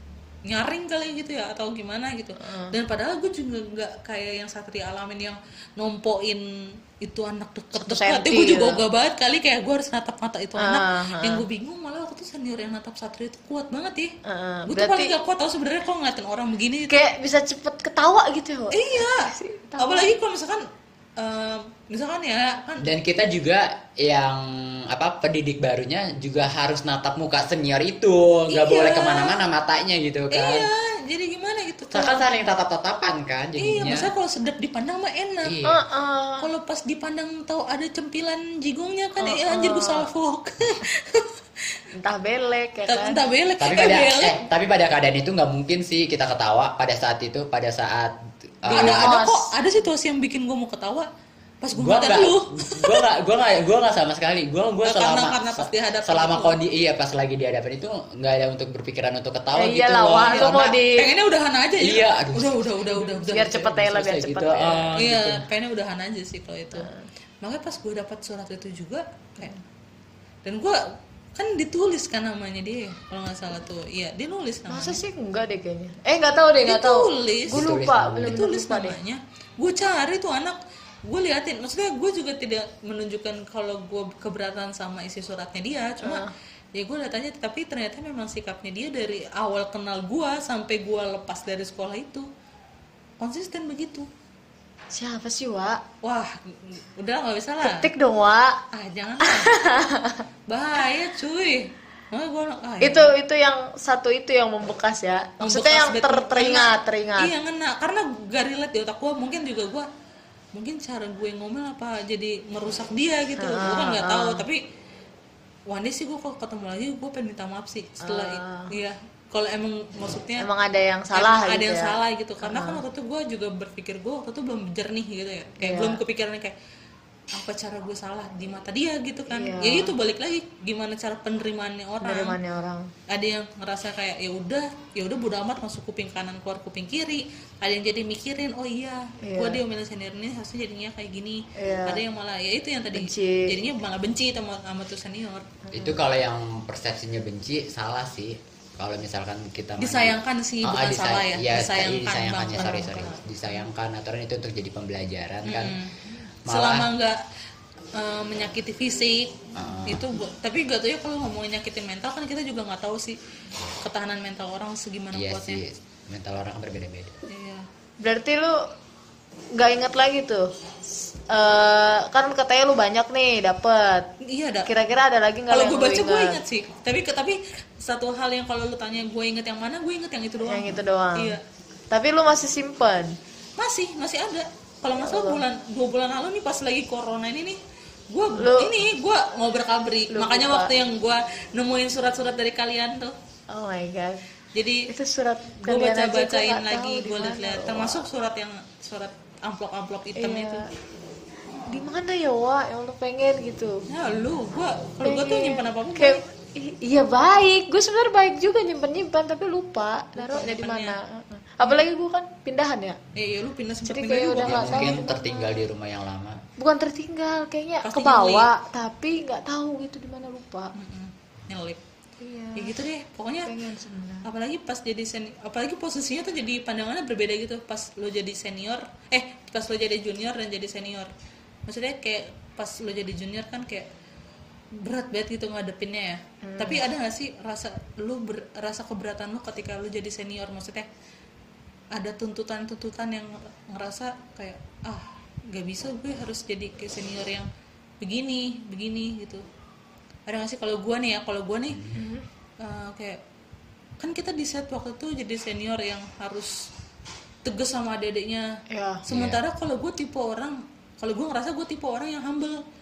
nyaring kali gitu ya atau gimana gitu. Hmm. dan padahal gue juga nggak kayak yang satria alamin yang nompoin itu anak deket Satu deket senti gue juga gitu. gak banget kali kayak gue harus natap mata itu anak. Ah, yang gue bingung malah waktu itu senior yang natap satria itu kuat banget ya. Heeh, gue tuh paling gak kuat tau sebenarnya kalau ngeliatin orang begini Kayak bisa cepet ketawa gitu ya. Iya. Apalagi kalau misalkan em, misalkan ya kan dan kita juga yang apa pendidik barunya juga harus natap muka senior itu nggak Iya. boleh ke mana-mana matanya gitu kan Iya, jadi gimana gitu kan saling tatap-tatapan kan Iya, jadinya masa kalau sedap dipandang mah enak. Iya. Heeh. Kalau pas dipandang tahu ada cempilan jigongnya kan, Oh, eh anjir gue salfok. Entah belek ya kan. Entah belek, tapi eh, pada belek. eh, tapi pada keadaan itu nggak mungkin sih kita ketawa pada saat itu pada saat uh, ada ada Bos. kok, ada situasi yang bikin gue mau ketawa. Pas gue nggak lu. gua nggak gua nggak gua nggak sama sekali gua gua Karena- selama karena pas dihadapin selama kondi iya pas lagi di hadapan itu nggak ada untuk berpikiran untuk ketawa Ya gitu loh Karena- mau di Pengennya udahan aja ya. Iya, aduh. Udah, udah, udah, udah, udah. biar cepet ya lah, biar cepet gitu, ya. ah, Iya, gitu. pengennya udahan aja sih kalau itu. Makanya pas gue dapat surat itu juga kayak dan gue kan ditulis kan namanya dia kalau nggak salah tuh. Iya dia nulis namanya. Masa sih? Enggak deh kayaknya. Eh nggak tahu deh nggak tahu. Ditulis. gue Ditulis lupa bener-bener ditulis lupa namanya. Gue cari tuh anak gue liatin. Maksudnya gue juga tidak menunjukkan kalau gue keberatan sama isi suratnya dia. Cuma ya gue lihat aja tapi ternyata memang sikapnya dia dari awal kenal gue sampai gue lepas dari sekolah itu konsisten begitu siapa sih wa wah udah nggak bisa lah. Ketik dong wa ah jangan bahaya cuy. Ah, ya. Itu itu yang satu itu yang membekas ya. Maksudnya Membekas yang ter- teringat teringat. Iya ngena. Karena gak relate di otak gue mungkin juga gue mungkin cara gue ngomel apa jadi merusak dia gitu gue kan nggak tahu. tapi one day sih gue kalau ketemu lagi gue pengen minta maaf sih. Setelah iya kalau emang maksudnya emang ada yang salah emang ada gitu yang ya. salah gitu karena kan waktu itu gue juga berpikir gue waktu itu belum jernih gitu ya kayak Iya. belum kepikiran kayak apa cara gue salah di mata dia gitu kan Iya. ya itu balik lagi gimana cara penerimaannya orang mana orang ada yang ngerasa kayak ya udah ya udah bodo amat masuk kuping kanan keluar kuping kiri ada yang jadi mikirin oh iya Iya. gua dia senior ini harusnya jadinya kayak gini Iya. ada yang malah ya itu yang tadi Benci. jadinya malah benci sama sama tuh senior itu kalau yang persepsinya benci salah sih kalau misalkan kita mandi- disayangkan sih Oh, bukan disay- salah ya. iya, disayangkan disayangkannya bang sorry sorry. Disayangkan aturan itu untuk jadi pembelajaran kan. Mm. selama malah nggak eh, menyakiti fisik Ah. itu bu- tapi gak tau ya kalau ngomongin nyakitin mental kan kita juga nggak tahu sih ketahanan mental orang segimana iya kuatnya. sih mental orang kan berbeda-beda. Iya. Berarti lu nggak inget lagi tuh Eh kan katanya lu banyak nih dapet. Iya ada. Kira-kira ada lagi nggak kalau gue baca gue inget sih. Tapi tapi satu hal yang kalau lu tanya gue inget yang mana gue inget yang itu doang. Yang itu doang. Iya. Tapi lu masih simpen? Masih masih ada. Kalau nggak salah bulan dua bulan lalu nih pas lagi corona ini nih gue Lu- ini gue ngobrol kabri makanya buka. waktu yang gue nemuin surat-surat dari kalian tuh. Oh my god jadi itu surat gue baca bacain lagi gue lihat-lihat termasuk surat yang surat amplop amplop hitam Iya. itu di mana ya wa yang lu pengen gitu. Ya lu gue kalau gue tuh nyimpan apa apa kayak iya baik. Gue sebenarnya baik juga nyimpen nyimpan tapi lupa naruhnya di mana. Heeh. apalagi gue kan pindahan ya? Eh ya lu pindah sempat pindah kayak juga udah tahu mungkin tertinggal di rumah yang lama. Bukan tertinggal kayaknya ke bawah tapi nggak tahu gitu di mana lupa. Nyelip. Iya. Ya gitu deh pokoknya apalagi pas jadi senior apalagi posisinya tuh jadi pandangannya berbeda gitu. Pas lo jadi senior eh pas lo jadi junior dan jadi senior maksudnya kayak pas lo jadi junior kan kayak berat banget gitu ngadepinnya ya. Tapi ada gak sih rasa lo ber- rasa keberatan lo ketika lo jadi senior? Maksudnya ada tuntutan-tuntutan yang ngerasa kayak ah nggak bisa gue harus jadi kayak senior yang begini begini gitu. Ada gak sih kalau gue nih ya kalau gue nih eh, kayak kan kita di set waktu itu jadi senior yang harus tegas sama adik-adiknya ya sementara kalau gue tipe orang kalau gue ngerasa gue tipe orang yang humble.